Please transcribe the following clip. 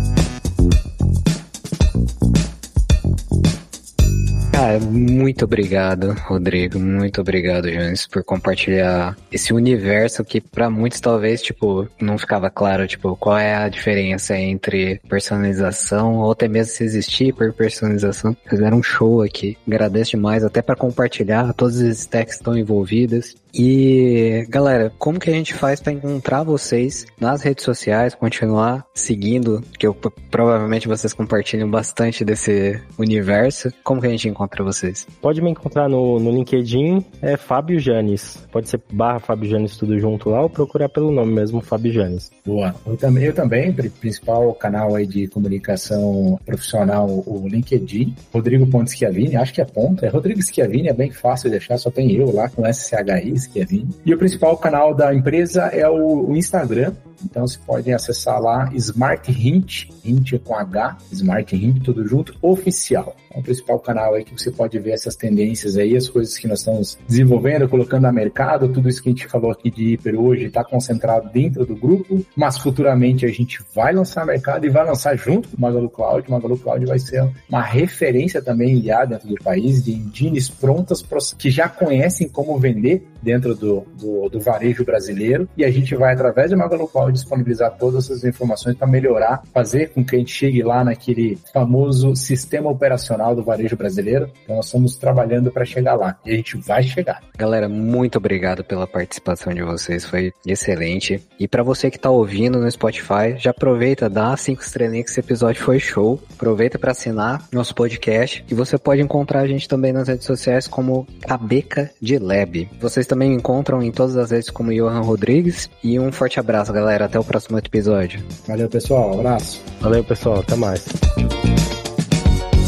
Muito obrigado, Rodrigo. Muito obrigado, Jones, por compartilhar esse universo que para muitos talvez, tipo, não ficava claro, tipo, qual é a diferença entre personalização ou até mesmo se existir por personalização. Fizeram um show aqui. Agradeço demais até para compartilhar todos os stacks que estão envolvidos. E galera, como que a gente faz para encontrar vocês nas redes sociais, continuar seguindo, que eu, provavelmente vocês compartilham bastante desse universo. Como que a gente encontra vocês? Pode me encontrar no, no LinkedIn, é Fábio Janes. Pode ser barra Fábio Janes tudo junto lá ou procurar pelo nome mesmo, Fábio Janes. Boa. Eu também, eu também, principal canal aí de comunicação profissional, o LinkedIn. Rodrigo Pontes Schiavini, acho que é ponto. É Rodrigo Schiavini, é bem fácil de achar, só tem eu lá com SCHI Kevin. E o principal canal da empresa é o, o Instagram, então você pode acessar lá Smart Hint, Hint com H, Smart Hint tudo junto, oficial. É o principal canal aí que você pode ver essas tendências aí, as coisas que nós estamos desenvolvendo, colocando a mercado, tudo isso que a gente falou aqui de hiper hoje está concentrado dentro do grupo, mas futuramente a gente vai lançar mercado e vai lançar junto com o Magalu Cloud. O Magalu Cloud vai ser uma referência também IA dentro do país de engines prontas que já conhecem como vender dentro do, do, do varejo brasileiro e a gente vai através do Magalu Cloud disponibilizar todas essas informações para melhorar, fazer com que a gente chegue lá naquele famoso sistema operacional do varejo brasileiro. Então nós estamos trabalhando para chegar lá e a gente vai chegar. Galera, muito obrigado pela participação de vocês, foi excelente. E para você que está ouvindo no Spotify, já aproveita, dá cinco estrelinhas que esse episódio foi show. Aproveita para assinar nosso podcast e você pode encontrar a gente também nas redes sociais como Cabeca de Lab. Vocês também me encontram em todas as redes como Johan Rodrigues e um forte abraço, galera. Até o próximo episódio. Valeu, pessoal. Abraço. Valeu, pessoal. Até mais.